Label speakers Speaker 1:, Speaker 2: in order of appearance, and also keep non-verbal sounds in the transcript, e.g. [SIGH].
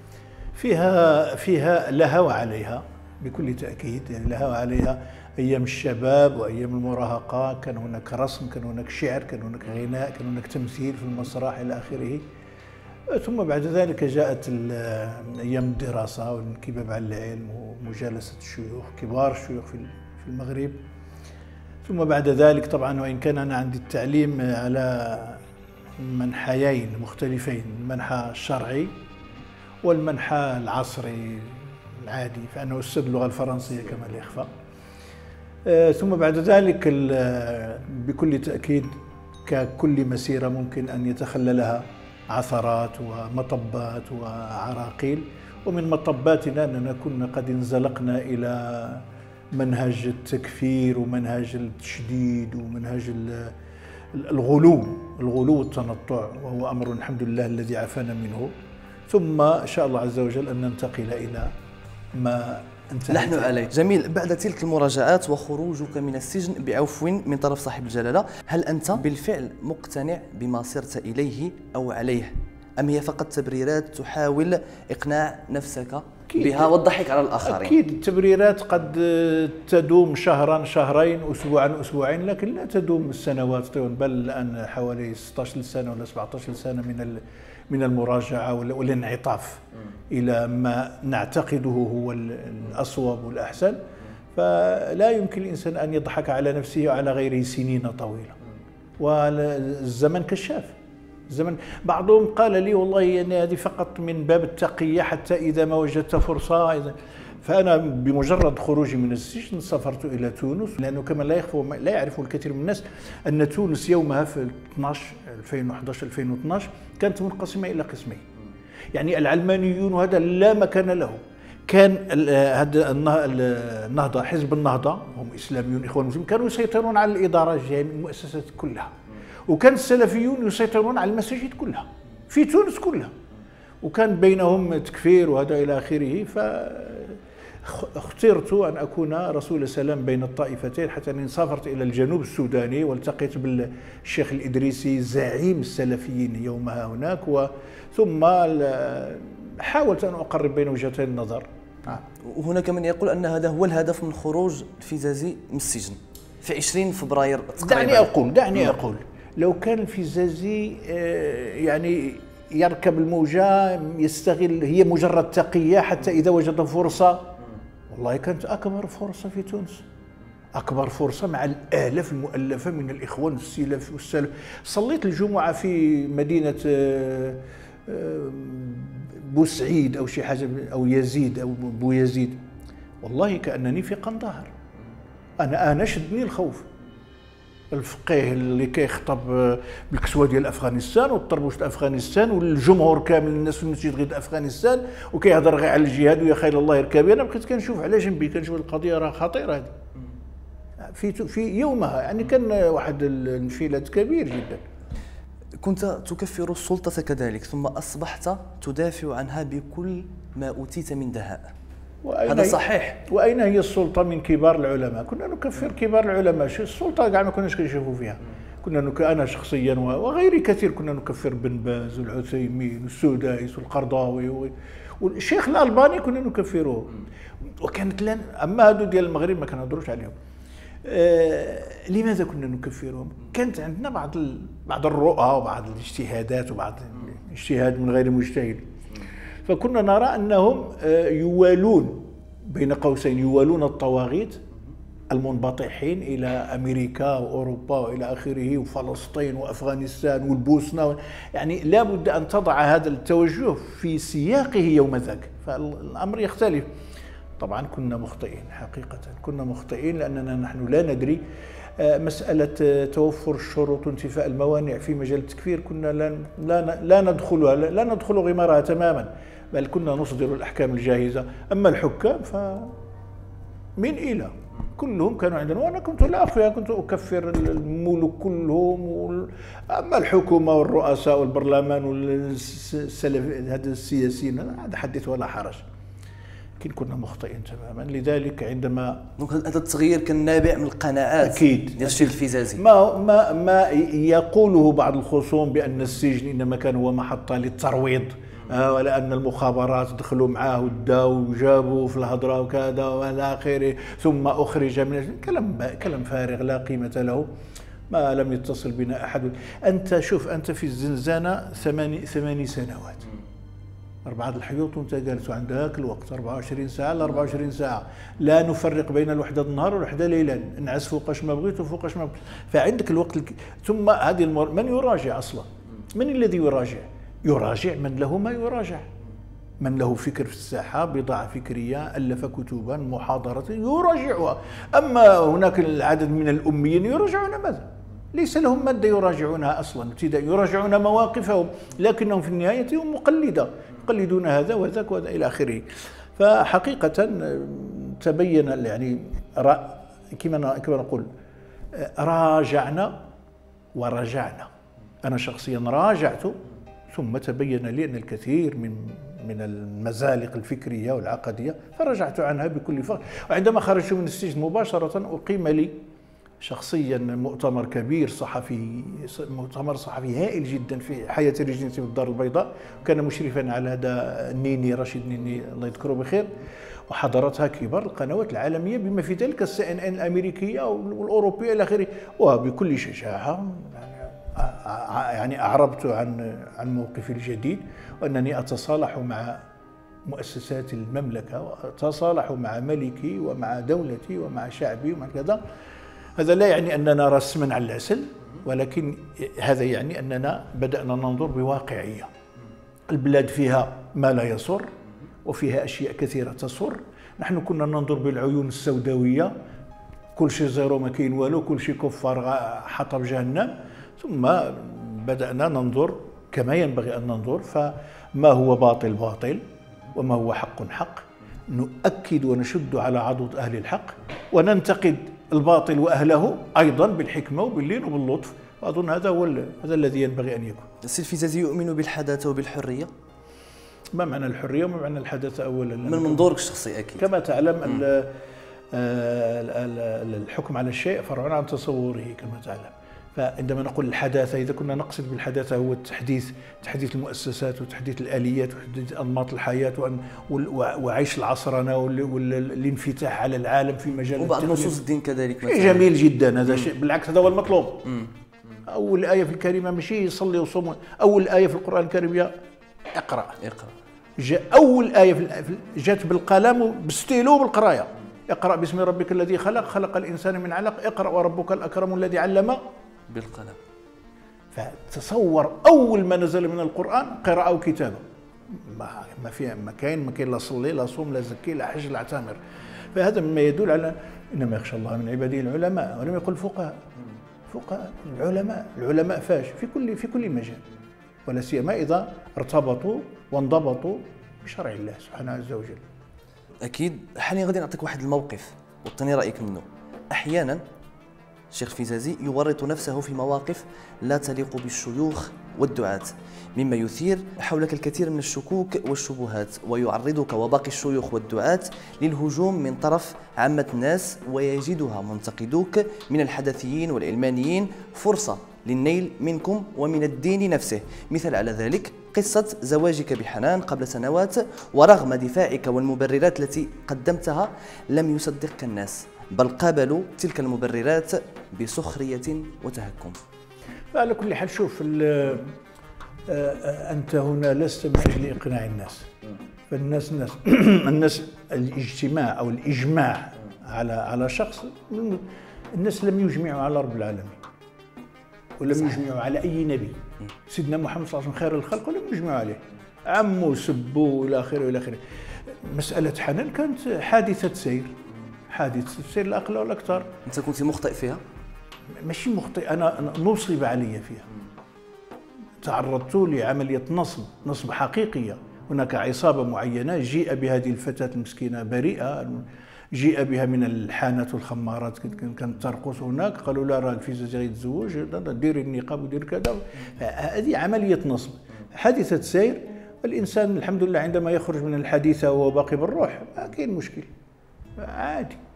Speaker 1: فيها فيها لها وعليها بكل تأكيد يعني لها وعليها. أيام الشباب وأيام المراهقه كان هناك رسم كان هناك شعر كان هناك غناء كان هناك تمثيل في المسرح إلى آخره. ثم بعد ذلك جاءت أيام الدراسة والانكباب على العلم ومجالسة الشيوخ كبار الشيوخ في المغرب. ثم بعد ذلك طبعا وإن كان أنا عندي التعليم على منحيين مختلفين المنحى الشرعي والمنحى العصري العادي فأنا أستاذ اللغة الفرنسية كما لا يخفى ثم بعد ذلك ال- بكل تأكيد ككل مسيرة ممكن أن يتخللها عثرات ومطبات وعراقيل. ومن مطباتنا أننا كنا قد انزلقنا إلى منهج التكفير ومنهج التشديد ومنهج ال- الغلو الغلو والتنطع وهو أمر الحمد لله الذي عافانا منه. ثم إن شاء الله عز وجل أن ننتقل إلى ما
Speaker 2: نحن عليه جميل. بعد تلك المراجعات وخروجك من السجن بعفو من طرف صاحب الجلالة هل أنت بالفعل مقتنع بما صرت إليه أو عليه؟ أم هي فقط تبريرات تحاول إقناع نفسك. بها والضحك على الآخرين؟
Speaker 1: أكيد. التبريرات قد تدوم شهرا شهرين أسبوعا أسبوعين لكن لا تدوم السنوات طويلة بل الآن حوالي 16 سنة ولا 17 سنة من ال- من المراجعة وال- والانعطاف إلى ما نعتقده هو ال- الأصوب والأحسن. فلا يمكن الإنسان أن يضحك على نفسه وعلى غيره سنين طويلة. والزمن كشاف. الزمن بعضهم قال لي والله أن هذه فقط من باب التقية حتى إذا ما وجدت فرصة. إذا فأنا بمجرد خروجي من السجن سافرت إلى تونس لأنه كما لا يخفى لا يعرف الكثير من الناس أن تونس يومها في 12 2011 2012 كانت منقسمة إلى قسمين. يعني العلمانيون وهذا لا مكان له. كان هذا النه- النهضة حزب النهضة هم إسلاميون إخوان مسلمين كانوا يسيطرون على الإدارة الجايه من المؤسسات كلها. وكان السلفيون يسيطرون على المساجد كلها في تونس كلها. وكان بينهم تكفير وهذا إلى آخره ف اخترت أن أكون رسول سلام بين الطائفتين حتى أني سافرت إلى الجنوب السوداني والتقيت بالشيخ الإدريسي زعيم السلفيين يومها هناك ثم حاولت أن أقرب بين وجهتين النظر
Speaker 2: نعم. وهناك من يقول أن هذا هو الهدف من خروج الفيزازي من السجن في 20 فبراير
Speaker 1: تقريبا دعني أقول دعني نعم. أقول لو كان الفيزازي آه، يعني يركب الموجة يستغل هي مجرد تقية حتى إذا وجد فرصة والله كانت أكبر فرصة في تونس. أكبر فرصة مع الآلاف المؤلفة من الإخوان السلف والسلف. صليت الجمعة في مدينة آه، آه، بوسعيد أو شي حاجة أو يزيد أو بو يزيد. والله كأنني في قندهر أنا أنا شدني الخوف. الفقيه اللي كيخطب بالكسوة ديال أفغانستان والطربوش أفغانستان والجمهور كامل الناس في المسجد غير أفغانستان وكيهضر غير على الجهاد ويا خير الله يركبي أنا بقيت كنشوف على جنبي كنشوف القضية راه خطيرة هذه. في في يومها يعني كان واحد الانفلات كبير جدا.
Speaker 2: كنت تكفر السلطة كذلك ثم أصبحت تدافع عنها بكل ما أوتيت من دهاء. هذا صحيح.
Speaker 1: وأين هي السلطة من كبار العلماء؟ كنا نكفر كبار العلماء. السلطة كاع ما كناش كنشوفوا فيها. كنا نك... أنا شخصيا وغيري كثير كنا نكفر بن باز والعثيمين والسودايس والقرضاوي و... والشيخ الألباني كنا نكفره. وكانت لنا أما هذو ديال المغرب ما كنهضروش عليهم. آه لماذا كنا نكفرهم؟ كانت عندنا بعض ال... بعض الرؤى وبعض الاجتهادات وبعض الاجتهاد من غير مجتهد. فكنا نرى أنهم آه، يوالون بين قوسين يوالون الطواغيت المنبطحين إلى أمريكا وأوروبا وإلى آخره وفلسطين وأفغانستان والبوسنة. يعني لا بد أن تضع هذا التوجه في سياقه يوم ذاك. فالأمر يختلف. طبعا كنا مخطئين حقيقة كنا مخطئين لأننا نحن لا ندري آه، مسألة توفر الشروط وانتفاء الموانع في مجال التكفير. كنا لا لا ندخلها لا ندخل غمارها تماما. بل كنا نصدر الأحكام الجاهزة. أما الحكام ف من إلى كلهم كانوا عندنا وأنا كنت لا أخفيها كنت أكفر الملوك كلهم وال... أما الحكومة والرؤساء والبرلمان والسلف هذا السياسيين هذا حدث ولا حرج. لكن كنا مخطئين تماما. لذلك عندما
Speaker 2: هذا التغيير كان نابع من القناعات أكيد. الشيخ الفيزازي
Speaker 1: ما ما ما يقوله بعض الخصوم بأن السجن إنما كان هو محطة للترويض. آه، ولأن المخابرات دخلوا معاه وداو وجابوا في الهضرة وكذا وإلى آخره. ثم أخرج من كلام كلام فارغ لا قيمة له. ما لم يتصل بنا أحد. أنت شوف أنت في الزنزانة ثماني ثماني سنوات. أربعة الحيوط وأنت جالس عند ذاك الوقت 24 ساعة ل 24 ساعة. لا نفرق بين الوحدة النهار والوحدة ليلا. نعس فوقاش ما بغيت وفوقاش ما بغيت فعندك الوقت الك... ثم هذه المر... من يراجع أصلا؟ من الذي يراجع؟ يراجع من له ما يراجع. من له فكر في الساحة بضاعة فكرية ألف كتبا محاضرة يراجعها. أما هناك العدد من الأميين يراجعون ماذا؟ ليس لهم مادة يراجعونها أصلا. ابتداء يراجعون مواقفهم لكنهم في النهاية هم مقلدة. يقلدون هذا وذاك وذا إلى آخره. فحقيقة تبين يعني كما كما نقول راجعنا ورجعنا. أنا شخصيا راجعت ثم تبين لي أن الكثير من من المزالق الفكرية والعقدية فرجعت عنها بكل فخر. وعندما خرجت من السجن مباشرة أقيم لي شخصيا مؤتمر كبير صحفي مؤتمر صحفي هائل جدا في حياة ريجنسي في الدار البيضاء. كان مشرفا على هذا نيني رشيد نيني الله يذكره بخير. وحضرتها كبار القنوات العالمية بما في ذلك السي إن إن الأمريكية والأوروبية إلى آخره. وبكل شجاعة يعني أعربت عن عن موقفي الجديد وأنني أتصالح مع مؤسسات المملكة وأتصالح مع ملكي ومع دولتي ومع شعبي ومع كذا. هذا لا يعني أننا رسما على العسل ولكن هذا يعني أننا بدأنا ننظر بواقعية. البلاد فيها ما لا يسر وفيها أشياء كثيرة تسر. نحن كنا ننظر بالعيون السوداوية كل شيء زيرو ما كاين والو كل شيء كفار حطب جهنم. ثم بدأنا ننظر كما ينبغي أن ننظر فما هو باطل باطل وما هو حق حق. نؤكد ونشد على عضد أهل الحق وننتقد الباطل وأهله أيضا بالحكمة وباللين وباللطف. واظن هذا هو هذا الذي ينبغي أن يكون.
Speaker 2: السي الفيزازي يؤمن بالحداثة وبالحرية؟
Speaker 1: ما معنى الحرية؟ وما معنى الحداثة اولا؟
Speaker 2: من منظورك الشخصي أكيد.
Speaker 1: كما تعلم آه، ال- ال- الحكم على الشيء فرع عن تصوره كما تعلم. فعندما نقول الحداثة إذا كنا نقصد بالحداثة هو التحديث تحديث المؤسسات وتحديث الآليات وتحديث أنماط الحياة وأن- وعيش وال- والانفتاح على العالم في مجال
Speaker 2: وبعض. نصوص الدين كذلك مثلا.
Speaker 1: جميل جدا هذا شيء بالعكس هذا هو المطلوب. أول آية في الكريمة ماشي يصلي وصوم. أول آية في القرآن الكريم هي اقرأ
Speaker 2: اقرأ.
Speaker 1: جاء أول آية في جات بالقلم بالستيلو بالقراية. اقرأ باسم ربك الذي خلق خلق الإنسان من علق. اقرأ وربك الأكرم الذي علم
Speaker 2: بالقلم.
Speaker 1: فتصور أول ما نزل من القرآن قراءة وكتابه ما ما في ما كاين ما كاين لا صلي لا صوم لا زكي لا حج لا اعتمر. فهذا مما يدل على إنما يخشى الله من عباده العلماء ولم يقل فقهاء. فقهاء العلماء العلماء فاش في كل في كل مجال. ولا سيما إذا ارتبطوا وانضبطوا بشرع الله سبحانه عز وجل.
Speaker 2: أكيد. حاليا غادي نعطيك واحد الموقف وعطيني رأيك منه. أحيانا الشيخ فيزازي يورط نفسه في مواقف لا تليق بالشيوخ والدعاة مما يثير حولك الكثير من الشكوك والشبهات ويعرضك وباقي الشيوخ والدعاة للهجوم من طرف عامة الناس ويجدها منتقدوك من الحدثيين والعلمانيين فرصة للنيل منكم ومن الدين نفسه. مثال على ذلك قصة زواجك بحنان قبل سنوات ورغم دفاعك والمبررات التي قدمتها لم يصدقك الناس. بل قابلوا تلك المبررات بسخرية وتهكم.
Speaker 1: فعلى كل حال شوف آه، آه، أنت هنا لست من أجل اقناع الناس. فالناس الناس [CLEARS THROAT] الناس الاجتماع أو الإجماع على على شخص الناس لم يجمعوا على رب العالمين ولم يجمعوا على أي نبي. سيدنا محمد صلى الله عليه وسلم خير الخلق ولم يجمعوا عليه. عموا سبوا إلى آخره والى آخره. مسألة حنان كانت حادثة سير. حادثه سير لا أقل ولا أكثر
Speaker 2: أنت كنت مخطئ فيها؟
Speaker 1: ماشي مخطئ أنا نصب علي فيها. تعرضت لعملية نصب نصب حقيقية. هناك عصابة معينة جيء بهذه الفتاة المسكينة بريئة جيء بها من الحانات والخمارات كانت- ترقص هناك. قالوا لا راه الفيزا غيتزوج ديري النقاب ودير كذا. هذه عملية نصب. حادثة سير. الإنسان الحمد لله عندما يخرج من الحديثه وهو باقي بالروح ما كاين مشكل. عادي.